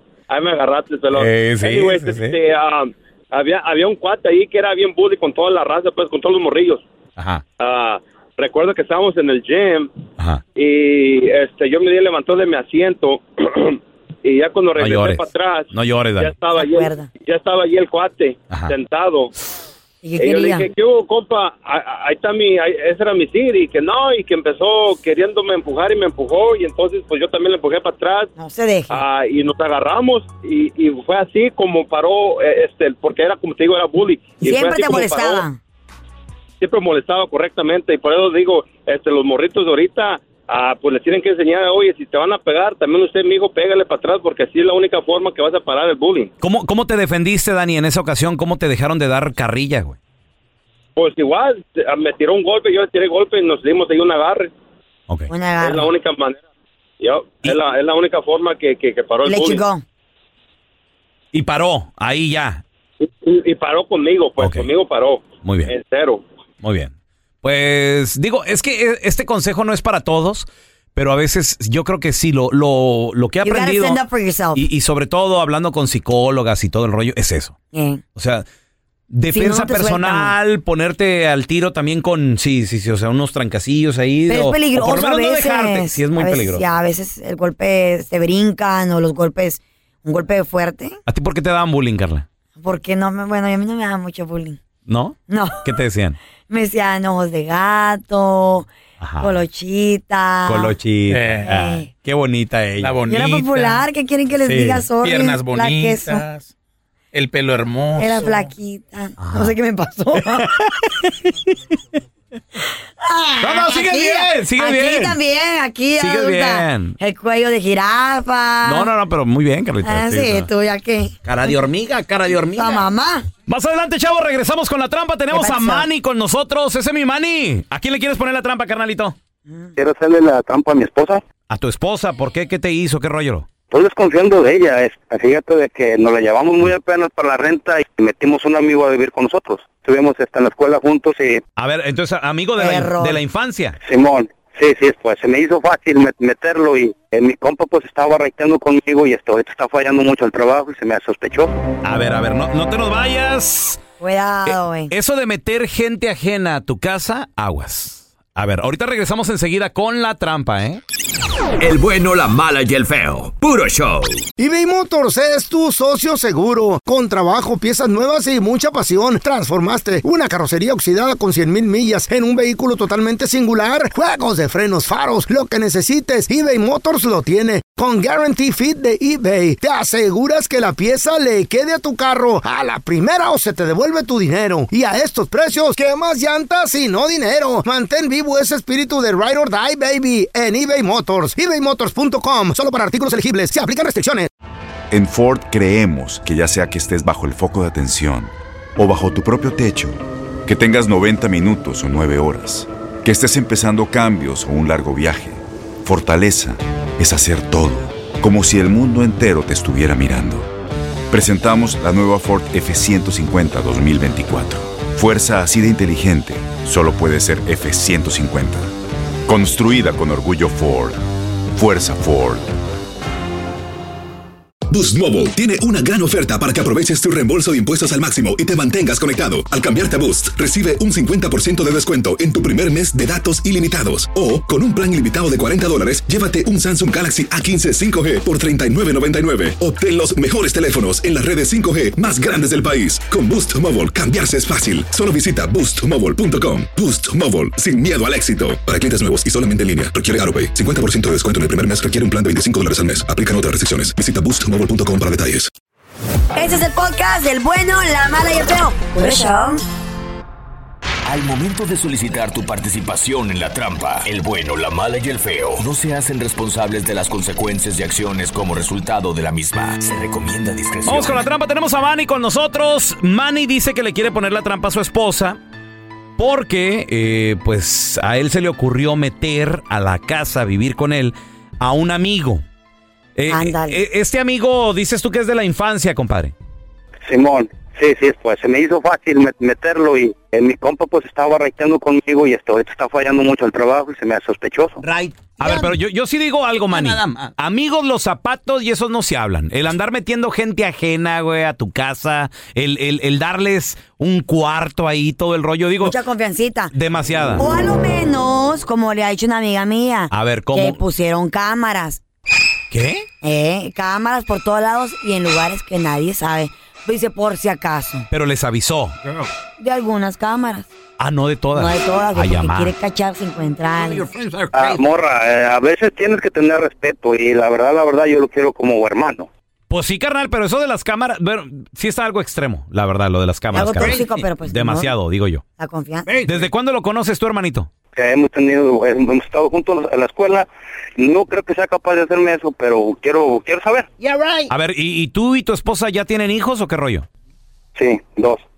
Ahí me agarraste, pelón. Eh, sí, Anyways, sí, sí. este, ah, había había un cuate ahí que era bien bully con toda la raza, pues con todos los morrillos. Ajá, Ah, recuerdo que estábamos en el gym ajá. y este yo me di- levantó de mi asiento y ya cuando regresé llores. para atrás No llores, ya Dani. estaba Se allí acuerda. ya estaba allí el cuate Ajá. sentado ¿Y qué y yo le quería? dije qué hubo compa Ah, ah, ahí está mi ahí- ese era mi Siri que no y que empezó queriéndome empujar y me empujó y entonces pues yo también le empujé para atrás No se deje. ah, y nos agarramos y, y fue así como paró eh, este porque era como te digo era bully y fue Siempre así te como paró molestaba. siempre molestaba correctamente y por eso digo, este, los morritos de ahorita, ah, pues les tienen que enseñar, oye, si te van a pegar, también usted, mijo, pégale para atrás porque así es la única forma que vas a parar el bullying. ¿Cómo, ¿Cómo te defendiste, Dani, en esa ocasión? ¿Cómo te dejaron de dar carrilla, güey? Pues igual, te- ah, me tiró un golpe, yo le tiré golpe y nos dimos ahí un agarre. Ok. Una Es la garra. única manera. Yo, es, la, es la única forma que, que, que paró el Le bullying. chingó. Y paró, ahí ya. Y, y- y paró conmigo, pues Ok. conmigo paró. Muy bien. En cero. Muy bien. Pues digo, es que eh, este consejo no es para todos, pero a veces yo creo que sí, lo, lo, lo que he You gotta aprendido, stand up for yourself. y, y sobre todo hablando con psicólogas y todo el rollo, es eso. Eh, O sea, defensa no te personal, ponerte al tiro también con, sí, sí, sí, o sea, unos trancacillos ahí. Pero o- es o peligroso por lo menos a no veces. dejarte. Sí, es muy a veces, peligroso. Ya, a veces el golpe se brincan o los golpes, un golpe fuerte. ¿A ti por qué te daban bullying, Carla? Porque no me, bueno, a mí no me da mucho bullying. ¿No? No, ¿Qué te decían? me decían ojos de gato, Ajá. colochita. Colochita. Eh. Ah, qué bonita ella. La Yo bonita. Ah. era popular, ¿qué quieren que les Sí. diga? Sorry, Piernas la queso. bonitas. El pelo hermoso. Era flaquita. No sé qué me pasó. No, no, sigue bien, sigue Ah, aquí bien. también, aquí Sigue adulta. bien. El cuello de jirafa. No, no, no, pero muy bien, Carlita. Ah, sí, sí, no. tú ya qué. Cara de hormiga, cara de La hormiga. mamá. Más adelante, chavo, regresamos con la trampa. Tenemos ¿Qué a pasó? Manny con nosotros. Ese es mi Manny. ¿A quién le quieres poner la trampa, carnalito? Quiero hacerle la trampa a mi esposa. A tu esposa. ¿Por qué? ¿Qué te hizo? ¿Qué rollo? Estoy desconfiando de ella. es- Fíjate de que nos la llevamos muy apenas para la renta y metimos un amigo a vivir con nosotros. Estuvimos hasta en la escuela juntos y A ver, entonces, amigo de, la, Error. de la infancia. Simón, sí, sí, pues se me hizo fácil met- meterlo y eh, mi compa pues estaba rectando conmigo y esto, esto está fallando mucho el trabajo y se me sospechó. A ver, a ver, no, no te nos vayas. Cuidado, güey. Eh, eso de meter gente ajena a tu casa, aguas. A ver, ahorita regresamos enseguida con la trampa, ¿eh? El bueno, la mala y el feo. Puro show. eBay Motors es tu socio seguro. Con trabajo, piezas nuevas y mucha pasión. Transformaste una carrocería oxidada con 100 mil millas en un vehículo totalmente singular. Juegos de frenos, faros, lo que necesites. eBay Motors lo tiene. con Guarantee Fit de eBay. Te aseguras que la pieza le quede a tu carro a la primera o se te devuelve tu dinero. Y a estos precios, ¿qué más llantas y no dinero? Mantén vivo ese espíritu de Ride or Die, baby, en eBay Motors. ebaymotors.com, solo para artículos elegibles. Se aplican restricciones. En Ford creemos que ya sea que estés bajo el foco de atención o bajo tu propio techo, que tengas 90 minutos o 9 horas, que estés empezando cambios o un largo viaje, fortaleza es hacer todo, como si el mundo entero te estuviera mirando. Presentamos la nueva Ford F150 2024. Fuerza así de inteligente solo puede ser F150. Construida con orgullo Ford. Fuerza Ford. Boost Mobile tiene una gran oferta para que aproveches tu reembolso de impuestos al máximo y te mantengas conectado. Al cambiarte a Boost, recibe un 50% de descuento en tu primer mes de datos ilimitados. O, con un plan ilimitado de 40 dólares, llévate un Samsung Galaxy A15 5G por $39.99. Obtén los mejores teléfonos en las redes 5G más grandes del país. Con Boost Mobile, cambiarse es fácil. Solo visita boostmobile.com. Boost Mobile, sin miedo al éxito. Para clientes nuevos y solamente en línea, requiere AroPay. 50% de descuento en el primer mes requiere un plan de 25 dólares al mes. Aplican otras restricciones. Visita boostmobile.com para detalles. Este es el podcast del bueno, la mala y el feo. Por eso. Al momento de solicitar tu participación en la trampa, el bueno, la mala y el feo no se hacen responsables de las consecuencias y acciones como resultado de la misma. Se recomienda discreción. Vamos con la trampa. Tenemos a Manny con nosotros. Manny dice que le quiere poner la trampa a su esposa porque, eh, pues, a él se le ocurrió meter a la casa, a vivir con él, a un amigo. Eh, eh, este amigo, dices tú que es de la infancia, compadre. Simón, sí, sí, pues se me hizo fácil met- meterlo y eh, mi compa pues estaba reiteando conmigo y esto, esto está fallando mucho el trabajo y se me hace sospechoso. Right. A ver, pero yo, yo sí digo algo, Manny. Amigos, los zapatos y esos no se hablan. El andar metiendo gente ajena, güey, a tu casa, el, el- el darles un cuarto ahí, todo el rollo, digo, Mucha confiancita. demasiada. O a lo menos, como le ha dicho una amiga mía, A ver, ¿cómo? que pusieron cámaras. ¿Qué? Eh, cámaras por todos lados y en lugares que nadie sabe. Dice, por si acaso. Pero les avisó. De algunas cámaras. Ah, no de todas. No de todas, A porque llamar. quiere cachar si encuentra algo. Ah, morra, eh, a veces tienes que tener respeto y la verdad, la verdad yo lo quiero como hermano. Pues sí, carnal, pero eso de las cámaras, bueno, sí está algo extremo, la verdad, lo de las cámaras. Algo carnal. tóxico, pero pues, Demasiado, digo yo. La confianza. ¿Desde cuándo lo conoces tú, hermanito? Que hemos tenido, eh, hemos estado juntos en la escuela, no creo que sea capaz de hacerme eso, pero quiero, quiero saber. Yeah, right. A ver, ¿y, y tú y tu esposa ya tienen hijos o qué rollo? Sí, dos.